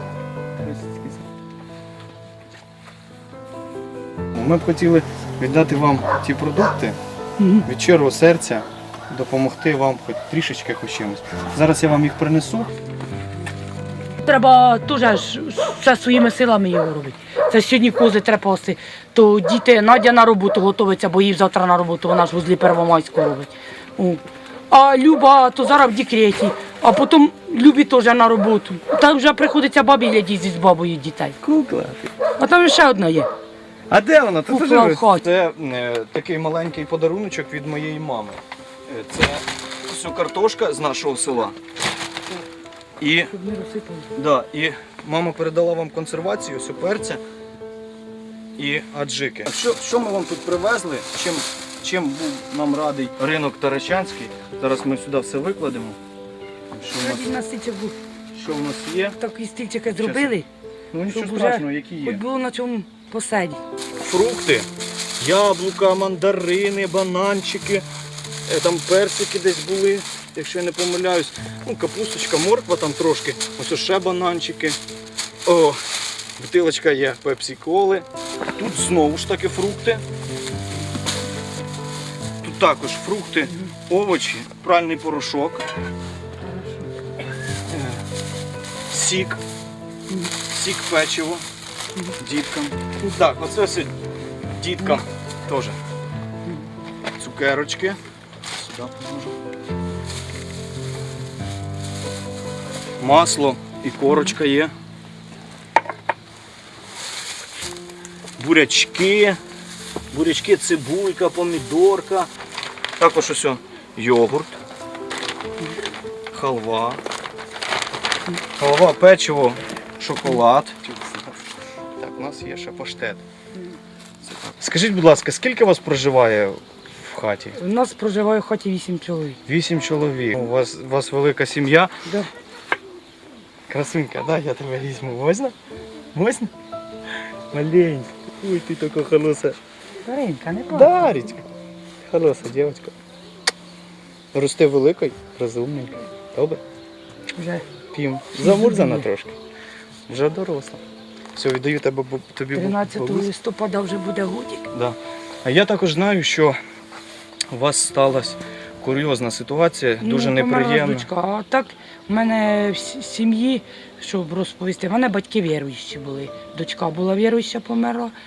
Ми б хотіли віддати вам ті продукти від щирого серця, допомогти вам хоч трішечки хоч чимось. Зараз я вам їх принесу. Треба теж ж все своїми силами його робити. Це сьогодні кози треба пасти. То діти Надя на роботу готується, бо їй завтра на роботу, вона ж возле Первомайського робить. О. А Люба то зараз в декреті, а потім Любі теж на роботу. Там вже приходиться бабі глядіти з бабою дітей. Кукла. А там ще одна є. А де вона? Це, в це е, такий маленький подаруночок від моєї мами. Е, Це все картошка з нашого села. І, да, і мама передала вам консервацію, ось перця і аджики. А що, що ми вам тут привезли? Чим, чим був нам радий ринок Тарачанський? Зараз ми сюди все викладемо. Що у нас, стільчик був. що у нас є? Такі стільчики зробили, Ну нічого Щоб уже страшного, які є. хоч було на чому посидіти. фрукти, яблука, мандарини, бананчики, е, там персики десь були, якщо я не помиляюсь. Ну, капусточка, морква там трошки. Ось ще бананчики. О, бутилочка є пепсі-коли. Тут знову ж таки фрукти. Тут також фрукти, овочі, пральний порошок. Е, Сік. Сік печиво діткам. Так, оце все діткам теж. Цукерочки. Сюди. Масло і корочка є. Бурячки. Бурячки, цибулька, помідорка. Також ось йогурт. Халва. Халва, печиво, шоколад. У нас є ще паштет. Скажіть, будь ласка, скільки вас проживає в хаті? У нас проживає в хаті вісім чоловік. Вісім чоловік. У вас, у вас велика сім'я. Да. Красунька, да, я тебе візьму. Можна? Можна? Маленька. Ой, ти така хороша. Каринка, не Да, Річка. Хороша дівчинка. Рости великою, розумненька. Добре? Вже Пім. Замурзана трошки. Вже доросла. Все, віддаю тебе тобі 13 бабусь. листопада вже буде годік. Да. А я також знаю, що у вас сталася курйозна ситуація, дуже ну, неприємна. Дочка. А так в мене в сім'ї, щоб розповісти, в мене батьки віруючі були. Дочка була віруюча, померла.